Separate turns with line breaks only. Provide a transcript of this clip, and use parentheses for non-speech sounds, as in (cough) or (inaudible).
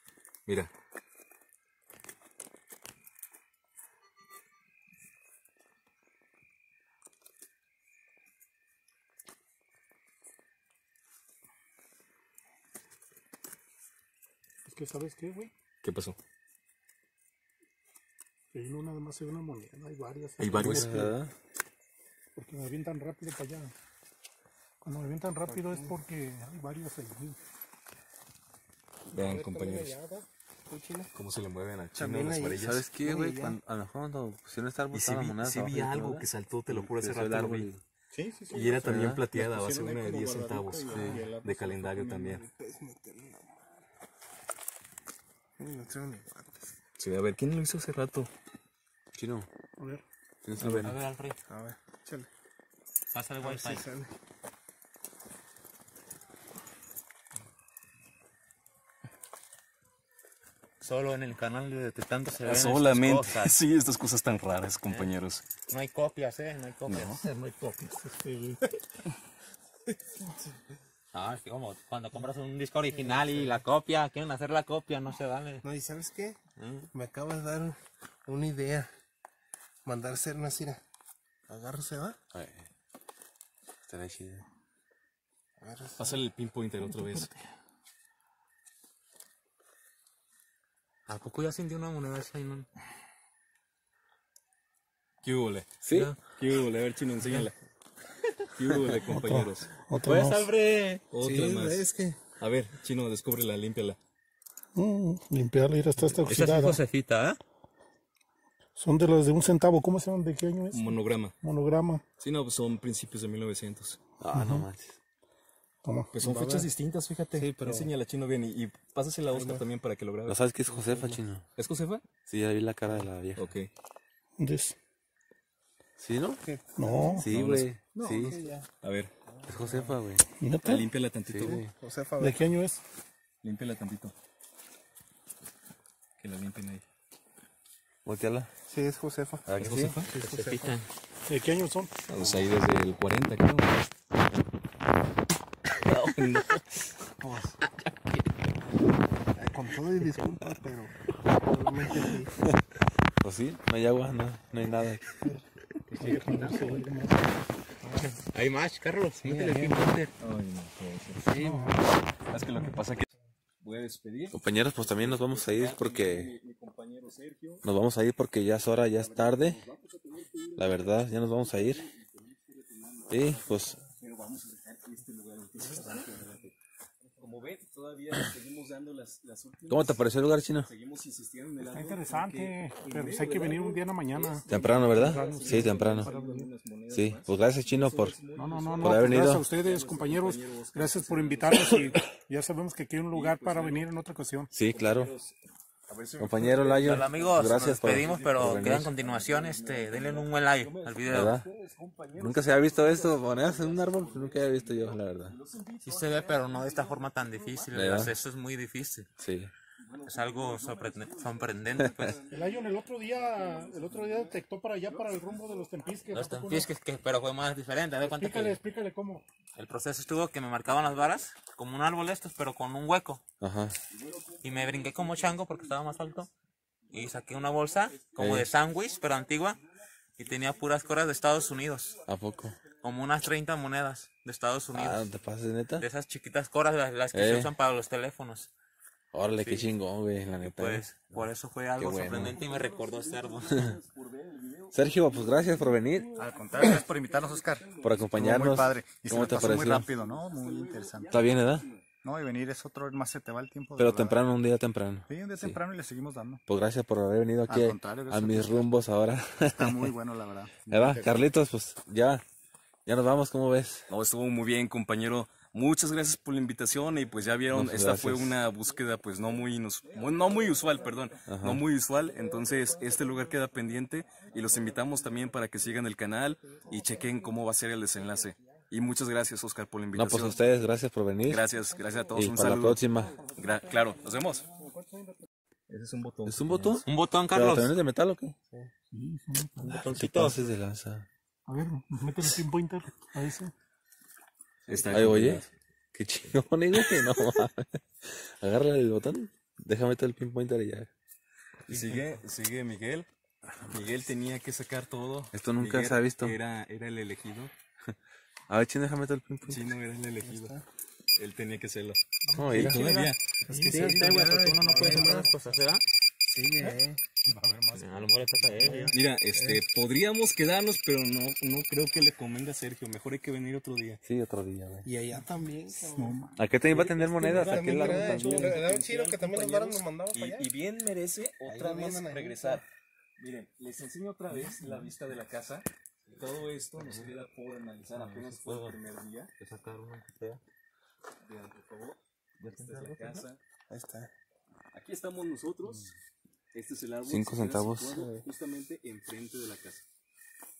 Mira.
Que, ¿sabes qué, güey?
¿Qué pasó?
Que no nada más hay una moneda, hay varias.
Hay varios.
¿Verdad?
Porque me avientan rápido para allá. Cuando me avientan rápido es porque hay varias ahí.
Vean, compañeros. Cómo se le mueven chino
También
las varillas.
¿Sabes qué, güey? A lo mejor cuando pusieron esta árbol
Y sí
estaba
vi,
la moneda
sí vi algo que saltó, te lo juro,
el
rato lo vi.
Sí, sí, sí.
Y era también plateada, va a ser una de
como
10 centavos de calendario también.
No traigo ni guantes.
Sí, a ver, ¿quién lo hizo hace rato?
Chino.
A ver.
¿tienes
A ver.
A ver, Alfred,
A ver, échale.
pasa el
A ver
wifi.
si sale.
Solo en el canal de Detectando se ven estas
Solamente.
cosas. (laughs)
Sí, estas cosas tan raras, compañeros.
No hay copias, ¿eh? No hay copias.
No hay copias. (laughs)
Ah, es que como cuando compras un disco original y la copia, quieren hacer la copia, no se vale.
No, ¿y sabes qué?
¿Mm?
Me acabas de dar una idea. Mandar hacer una cira. Agarro, se va. Agarro, se
Pásale el pinpointer otra vez.
¿A poco ya sintió una moneda esa y no?
¿Qué hubo, le?
¿Sí?
¿Qué hubo, le? A ver, chino, enséñala. ¿Qué hubo, le, compañeros?
Otra
Pues,
más.
Alfred.
Otra
Sí,
más.
es que
A ver, chino, descúbrela, límpiala.
Mm, limpiarla y está esta
Esa es
oxidada.
Josefita, ¿eh?
Son de las de un centavo. ¿Cómo se llaman? ¿De qué año es?
Monograma.
Monograma.
Sí, no, pues son principios de 1900.
Ah, no manches.
Toma.
Pues son fechas distintas, fíjate.
Sí, pero-
Enséñala, chino, bien. Y, y pásasela a Oscar también para que lo grabe.
¿No sabes qué es Josefa, chino?
¿Es Josefa?
Sí, ya vi la cara de la vieja.
Ok.
¿Dónde es?
¿Sí, no?
No,
Sí, güey. Sí,
A ver,
es Josefa, güey.
fíjate.
límpiala tantito.
Sí, güey.
Josefa,
¿De qué año es?
Límpiala tantito. Que la limpien ahí.
Volteala.
Sí, es Josefa.
¿Verdad que
¿Es
sí?
Josefa?
Josefita.
¿De qué año son?
Pues ahí desde el 40, creo.
Con todo y disculpas, pero solamente sí.
Pues sí, no hay agua, no, no hay nada.
Hay más, Carlos. Métele el pinpointer.
Ay, no, puede ser. Es que lo que pasa es que voy a despedir.
Compañeros, pues también nos vamos a ir porque
Mi compañero Sergio.
nos vamos a ir porque ya es hora, ya es tarde. La verdad, ya nos vamos a ir. Y pues
Como ven, todavía las, las últimas.
¿Cómo te pareció el lugar chino?
Seguimos insistiendo en el
Está interesante, pero pues hay que venir un día en la mañana.
Temprano, ¿verdad? Sí, temprano. Sí, pues gracias Chino por...
No, no, no, no.
Por haber
pues gracias
venido.
a ustedes, compañeros. Gracias por invitarnos y ya sabemos que aquí hay un lugar para venir en otra ocasión.
Sí, claro. Compañero Layo,
Hola amigos,
gracias
nos
por
pero
venir.
queda en continuación, este, denle un buen like al video.
¿Verdad? Nunca se había visto esto, monedas en un árbol, nunca había visto yo, la verdad.
Sí se ve, pero no de esta forma tan difícil.
¿Verdad?
acceso es muy difícil.
Sí.
Es algo sorprende- sorprendente, pues.
El Ayon el otro día, el otro día detectó para allá, para el rumbo de los Tempisques.
Los
¿a
tempisques, que, pero fue más diferente. de cuenta
Explícale,
que
explícale cómo.
el proceso estuvo que me marcaban las varas, como un árbol estos, pero con un hueco.
Ajá.
Y me brinqué como chango porque estaba más alto. Y saqué una bolsa, como
Ey.
de sándwich, pero antigua. Y tenía puras coras de Estados Unidos.
¿A poco?
Como unas 30 monedas de Estados
Ah,
Unidos.
¿te pasas de neta?
De esas chiquitas coras, las, las que
Eh.
se usan para los teléfonos.
Órale, qué chingón, güey, la neta.
Pues por eso fue algo
bueno.
sorprendente y me recordó este (laughs) árbol.
Sergio, pues gracias por venir,
Al contrario, gracias por invitarnos, Oscar.
por acompañarnos.
Muy padre. Y se
¿Cómo
me
te
pasó muy rápido, ¿no? Muy interesante.
Está bien, ¿verdad?
No, y venir es otro, más se te va el tiempo. de
Pero
verdad.
temprano, un día temprano.
Sí, un día temprano y le seguimos dando.
Pues gracias por haber venido aquí a mis rumbos ahora.
Está (laughs) muy bueno, la verdad.
¿Verdad? Carlitos, pues ya, ya nos vamos, ¿cómo ves?
No, estuvo muy bien, compañero. Muchas gracias por la invitación y pues ya vieron,
No,
esta fue una búsqueda pues no muy, no muy usual, perdón, no muy usual. Entonces este lugar queda pendiente y los invitamos también para que sigan el canal y chequen cómo va a ser el desenlace. Y muchas gracias, Oscar, por la
No,
invitación.
pues a ustedes, gracias por venir.
Gracias, gracias a todos.
Y
un
para la
saludo.
próxima.
Gra- claro, nos vemos. Ese es un botón.
¿Es un botón?
Un botón,
¿Pero
Carlos.
también es de metal o qué?
Un
¿Qué
botoncito.
pases de lanza?
A ver, métele el pinpointer a ese.
Está
Ay, oye, qué chingón, (laughs) digo que no. Agarra el botón, déjame meter el pinpointer y ya.
Sigue, sigue Miguel. Miguel tenía que sacar todo.
Esto nunca
Miguel
se ha visto.
Era, era el elegido.
A ver, chino, déjame meter el pinpointer.
Chino era el elegido. Él tenía que hacerlo.
No, mira.
Todavía.
Fíjate, güey, porque uno no puede hacer más cosas, ¿verdad?
Sigue. (laughs)
A lo mejor le toca a él.
Mira, este, podríamos quedarnos, pero no, no creo que le convenga a Sergio. Mejor hay que venir otro día.
Sí, otro día, güey.
Y allá también, cabrón.
¿A qué te iba a tener monedas? ¿A qué
También
largo
era
también?
Era chido que también los varos nos mandaban
Y,
para allá.
y bien merece otra vez regresar. Miren, les enseño otra vez la vista de la casa. Todo esto nos queda por analizar. Apenas fue el primer día. Vean, por favor. Esta es la casa.
Ahí está.
Aquí estamos nosotros. Este es el árbol.
Cinco centavos.
Justamente enfrente de la casa.